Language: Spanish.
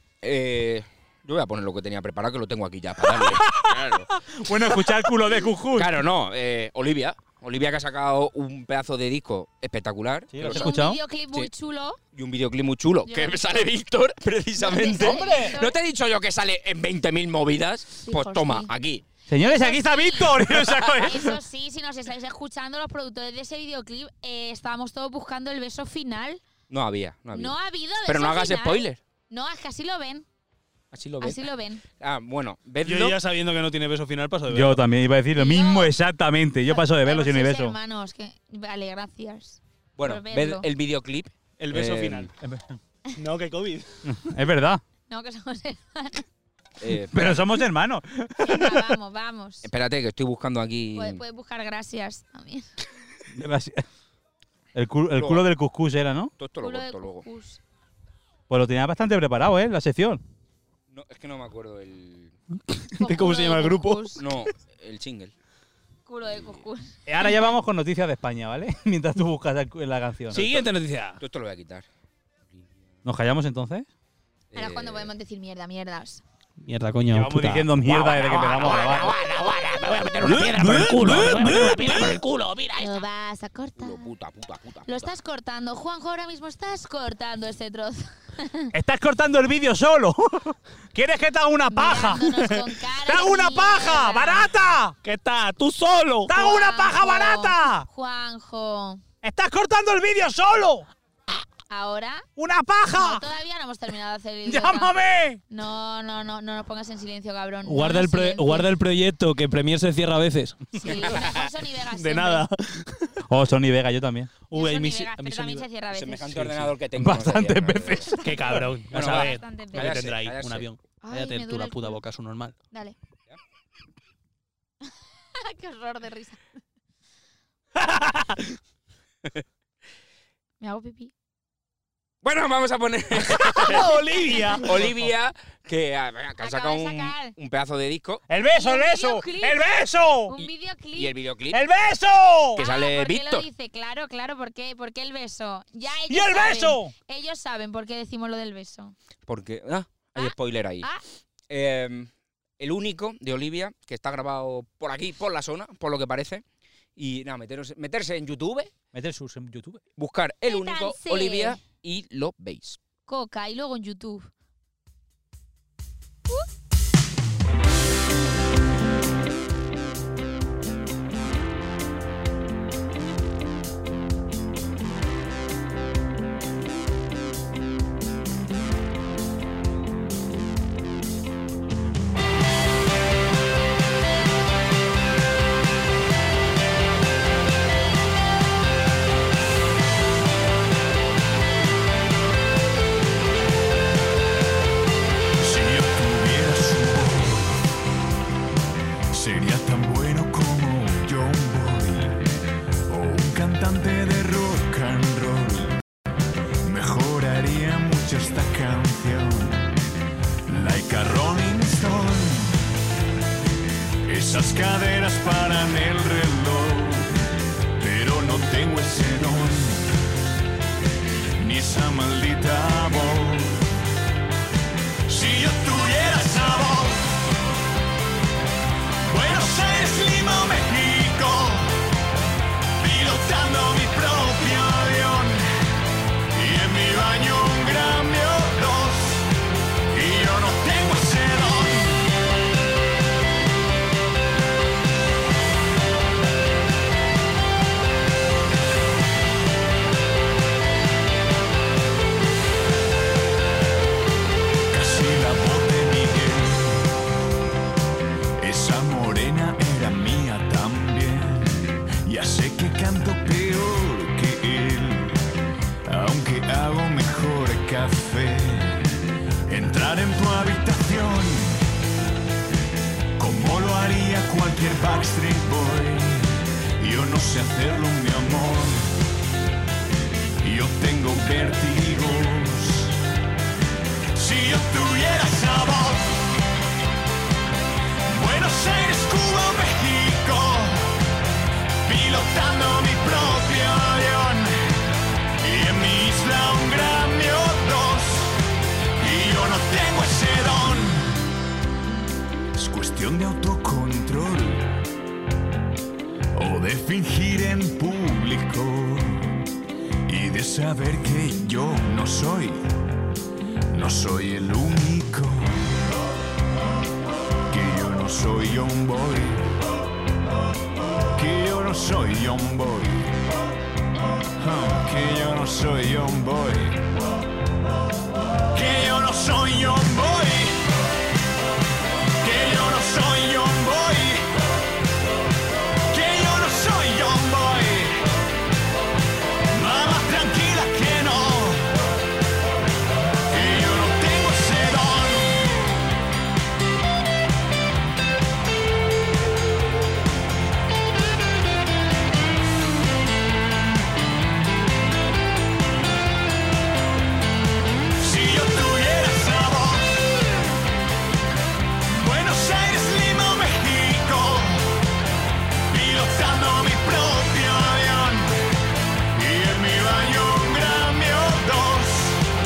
eh, yo voy a poner lo que tenía preparado, que lo tengo aquí ya para darle. claro. Bueno, escuchar culo de Cuscus. Claro, no. eh, Olivia. Olivia que ha sacado un pedazo de disco espectacular. Sí, lo que lo ¿Has Y saca- escuchado? un videoclip muy Sí. chulo. y un videoclip muy chulo. Yo lo Que he sale Víctor, precisamente. ¿Dónde sale Víctor? ¿No te he dicho yo que sale en 20.000 movidas? Pues Hijos, toma, sí. aquí. Señores, aquí está Víctor. Y lo saco, ¿eh? Eso sí, si nos estáis escuchando, los productores de ese videoclip, eh, estábamos todos buscando el beso final. No había, no No, había. ha habido beso Pero no hagas final. spoiler. No, es que así lo ven. Así lo ves. Así lo ven. Ah, bueno, Yo vedlo. ya sabiendo que no tiene beso final paso de ver. Yo también iba a decir lo mismo exactamente. Yo paso de verlo sin Somos el seis beso. hermanos, que... Vale, gracias. Bueno, Por ved verlo. el videoclip. El beso Eh, final. No, que COVID. Es verdad. No, que somos hermanos. eh, Pero somos hermanos. Venga, vamos, vamos. espérate, que estoy buscando aquí. Puedes, puedes buscar gracias también. El culo, el culo del Cuscus era, ¿no? Todo esto lo Culo de corto luego. cuscús. Pues lo tenía bastante preparado, ¿eh? La sección. No, es que no me acuerdo el. ¿De cómo se Culo llama de el grupo? cuscús, No, el single. Culo de cuscús. Eh, Ahora ya vamos con noticias de España, ¿vale? Mientras tú buscas el cu- la canción. Siguiente noticia. Todo esto lo voy a quitar. ¿Nos callamos entonces? Ahora es Eh, cuando podemos decir mierda, mierdas. Mierda, coño. Llevamos diciendo mierda desde que empezamos a grabar. ¿Eh? Lo vas a cortar. culo, puta, puta, puta. Lo puta. estás cortando, Juanjo, ahora mismo estás cortando este trozo. ¡Estás cortando el vídeo solo! ¿Quieres que te haga una paja? Mirándonos con cara ¡Te hago de una paja! mierda. ¡Barata! ¿Qué tal? ¡Tú solo! ¡Te hago una Juanjo, paja barata! Juanjo, ¡Estás cortando el vídeo solo! ahora ¡Una no, paja! todavía no hemos terminado de hacer el idiota. ¡Llámame! No, no, no, no nos pongas en silencio, cabrón. No Guarda nos el, pre- silencies. guarda el proyecto, que Premier se cierra a veces. Sí, mejor Sony Vegas De siempre. nada. Oh, Sony Vega, yo también. Yo Uy, Sony a mí Vegas, sí- a pero mí sí también me- se cierra a veces. Semejante sí. ordenador que tengo. no sé, Bastantes no, no, no. veces. Qué cabrón. Vas Bueno, a ver. bastante bien. Cállate Cállate, tendrá ahí, un cállate. avión. Ay, me Cállate tú duele la el puta culo. boca, es un normal. Dale. Qué horror de risa. me hago pipí. Bueno, vamos a poner ¡Olivia! Olivia, que ha, que ha Acaba sacado de un, sacar. un pedazo de disco ¡El beso, el beso! videoclip. ¡El beso! Un videoclip. y el videoclip. ¡El beso! que sale ¿por qué Víctor. Eh, ah, Lo dice? Claro, claro, ¿por qué? ¿Por qué el beso? Ya ellos ¡Y el saben. beso! Ellos saben por qué decimos lo del beso. Porque. Ah, hay Ah, spoiler ahí. ah. Eh, el único de Olivia que está grabado por aquí, por la zona, por lo que parece. Y nada, meteros- meterse en YouTube, Mete el sus en YouTube. buscar el único Métanse. Olivia y lo veis. Coca y luego en YouTube. Si yo tuviera su voz, sería tan bueno como John Boy o un cantante de rock and roll. Mejoraría mucho esta canción, like a Rolling Stone. Esas caderas paran el reloj, pero no tengo ese don, ni esa maldita voz. Si yo tuviera sabor, Buenos Aires, Lima o México, pilotando mi propio avión y en mi baño un gran dos y yo no tengo ese don. Casi la voz de Miguel Esa morena era mía también Ya sé que canto peor que él Aunque hago mejor café Entrar en tu habitación Como lo haría cualquier Backstreet Boy Yo no sé hacerlo, mi amor Yo tengo vértigos si yo tuviera sabor. Buenos Aires, Cuba, México, pilotando mi propio avión. Y en mi isla un Grammy o dos, y yo no tengo ese don. Es cuestión de autocontrol o de fingir en público y de saber que yo no soy no soy el único. Que yo no soy John Boy. Que yo no soy John Boy. Ah, Que yo no soy John Boy. Que yo no soy John Boy. Que yo no soy John Boy. Que yo no soy John Boy. Mamá, tranquila que no. Que yo no tengo ese don. Si yo tuviera sabor, Buenos Aires, Lima o México, pilotando mi propio avión y en mi baño un Grammy o dos,